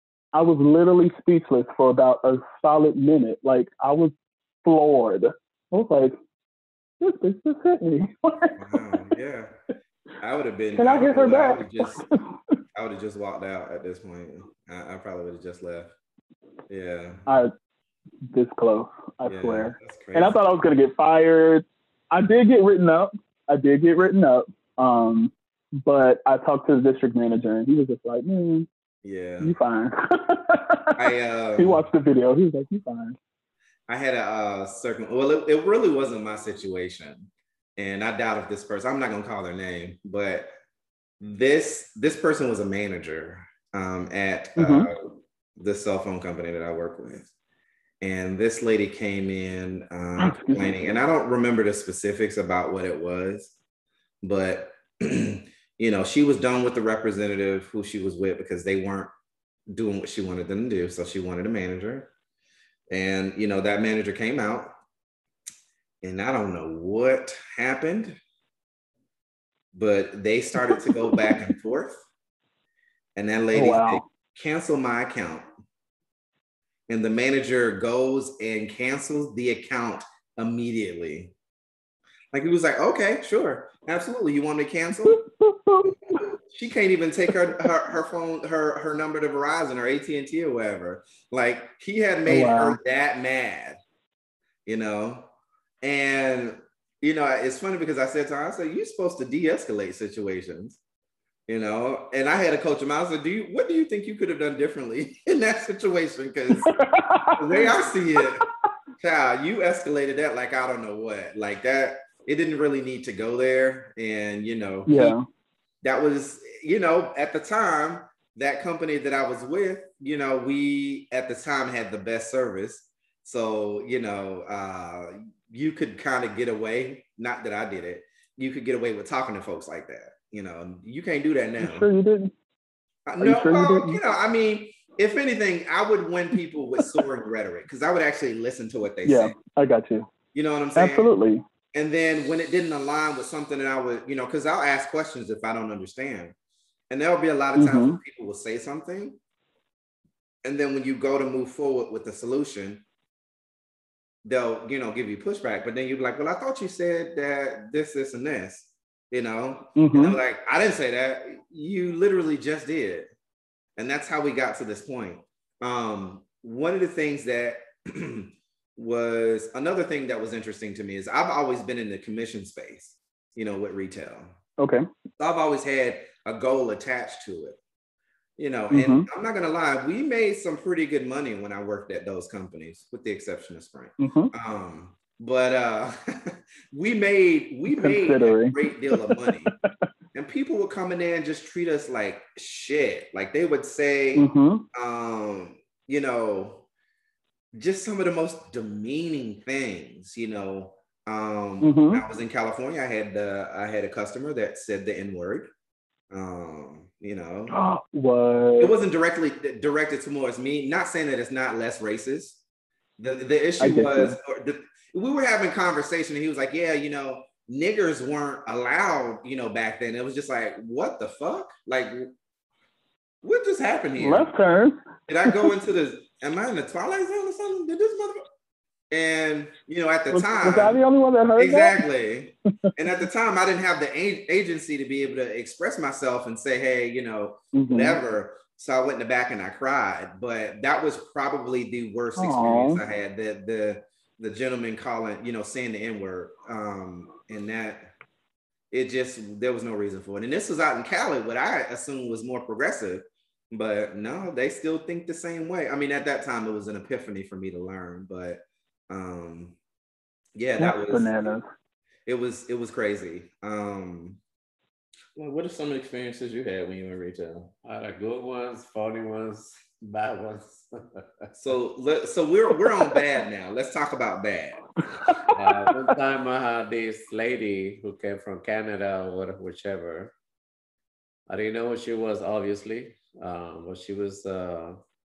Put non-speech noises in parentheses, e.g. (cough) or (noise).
I was literally speechless for about a solid minute. Like I was floored. I was like, this bitch just hit me. wow, yeah. I would have been. (laughs) Can I, get her back? I would just, I would have just walked out at this point. I, I probably would have just left. Yeah. I this close. I yeah, swear. And I thought I was gonna get fired. I did get written up. I did get written up. Um, but I talked to the district manager and he was just like, "Man, yeah, you fine. (laughs) I, uh, he watched the video. He was like, you fine. I had a uh, circle. Well, it, it really wasn't my situation, and I doubt if this person. I'm not gonna call their name, but this this person was a manager, um, at mm-hmm. uh, the cell phone company that I work with. And this lady came in um, complaining, and I don't remember the specifics about what it was, but (clears throat) you know, she was done with the representative who she was with because they weren't doing what she wanted them to do. So she wanted a manager. And you know, that manager came out, and I don't know what happened, but they started to go back and (laughs) forth. And that oh, lady oh, wow. cancel my account. And the manager goes and cancels the account immediately. Like he was like, okay, sure, absolutely. You want me to cancel? (laughs) she can't even take her, her her phone her her number to Verizon or AT and T or whatever. Like he had oh, made wow. her that mad, you know. And you know, it's funny because I said to her, I said, "You're supposed to de-escalate situations." you know and i had a coach him i said do you what do you think you could have done differently (laughs) in that situation because the way i see it child you escalated that like i don't know what like that it didn't really need to go there and you know yeah he, that was you know at the time that company that i was with you know we at the time had the best service so you know uh you could kind of get away not that i did it you could get away with talking to folks like that you know, you can't do that now. You sure you didn't? Uh, no, sure well, you, you, know, I mean, if anything, I would win people with soaring rhetoric because I would actually listen to what they say. yeah, say. I got you. You know what I'm saying? Absolutely. And then when it didn't align with something that I would, you know, because I'll ask questions if I don't understand. And there'll be a lot of times mm-hmm. when people will say something. And then when you go to move forward with the solution, they'll, you know, give you pushback. But then you're like, well, I thought you said that this, this, and this you know mm-hmm. and I'm like i didn't say that you literally just did and that's how we got to this point um, one of the things that (clears throat) was another thing that was interesting to me is i've always been in the commission space you know with retail okay so i've always had a goal attached to it you know mm-hmm. and i'm not gonna lie we made some pretty good money when i worked at those companies with the exception of sprint mm-hmm. um, but uh, (laughs) we made we made a great deal of money. (laughs) and people would come in there and just treat us like shit. Like they would say, mm-hmm. um, you know, just some of the most demeaning things, you know. Um, mm-hmm. I was in California, I had uh, I had a customer that said the N-word. Um, you know, oh, what? it wasn't directly directed towards me. Not saying that it's not less racist. The the issue was the, we were having conversation and he was like, yeah, you know, niggers weren't allowed, you know, back then. It was just like, what the fuck? Like, what just happened here? Left turn. Did I go into the, am I in the Twilight Zone or something? Did this mother? And, you know, at the was, time. Was I the only one that heard Exactly. (laughs) and at the time, I didn't have the agency to be able to express myself and say, hey, you know, mm-hmm. whatever. So I went in the back and I cried. But that was probably the worst Aww. experience I had. The, the, the gentleman calling, you know, saying the N word, um, and that it just there was no reason for it. And this was out in Cali, what I assumed was more progressive, but no, they still think the same way. I mean, at that time, it was an epiphany for me to learn, but um, yeah, that was bananas. It was it was crazy. Um, well, what are some experiences you had when you were in retail? Either good ones, funny ones, bad ones. (laughs) so let so we're we're on bad now. Let's talk about bad. Uh, one time I had this lady who came from Canada or whichever. I didn't know what she was, obviously, um, but she was uh,